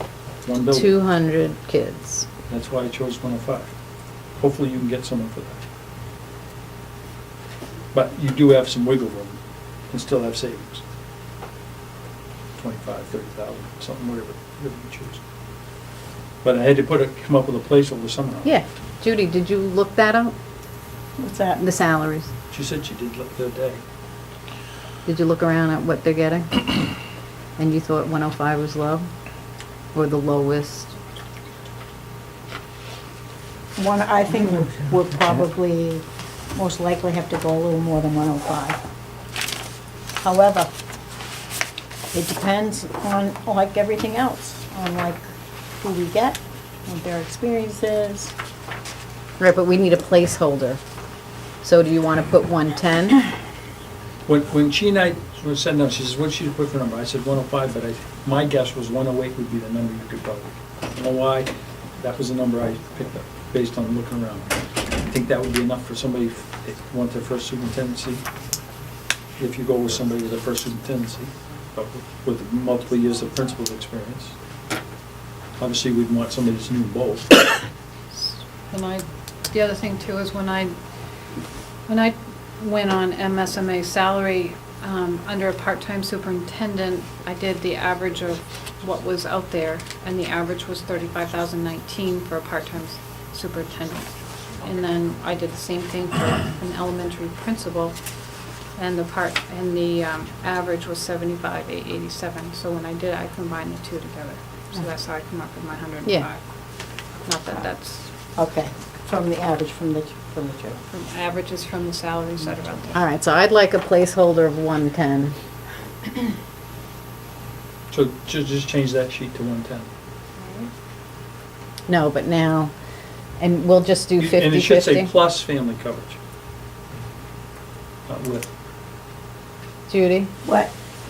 One two building, hundred kids. that's why I chose 105. Hopefully you can get someone for that. But you do have some wiggle room and still have savings. 25, 30,000, something, whatever, whatever you choose. But I had to put a, come up with a placeholder somehow. Yeah, Judy, did you look that up? What's that? The salaries? She said she did look the other day. Did you look around at what they're getting? And you thought one oh five was low? Or the lowest? One, I think we'll- we'll probably, most likely have to go a little more than 105. However, it depends on, like everything else, on like who we get, what their experience is. Right, but we need a placeholder. So do you wanna put one ten? When, when she and I were sitting down, she says, what should you put for number? I said 105, but I, my guess was 108 would be the number you could probably. You know why? That was the number I picked up, based on looking around. I think that would be enough for somebody that wants their first superintendency, if you go with somebody with their first superintendency, but with multiple years of principal experience. Obviously, we'd want somebody that's new in both. And I, the other thing too is when I, when I went on MSMA salary, um, under a part-time superintendent, I did the average of what was out there, and the average was thirty-five thousand nineteen for a part-time s- superintendent. And then I did the same thing for an elementary principal, and the part, and the, um, average was seventy-five, eight eighty-seven. So when I did, it, I combined the two together, so that's how I come up with my hundred and Yeah. five. Not that that's Okay, from the average, from the, from the two. from averages from the salaries that are out there. All right, so I'd like a placeholder of one ten. So ju- just change that sheet to 110. No, but now, and we'll just do fifty fifty? And it should say plus family coverage. Not with. Judy? What?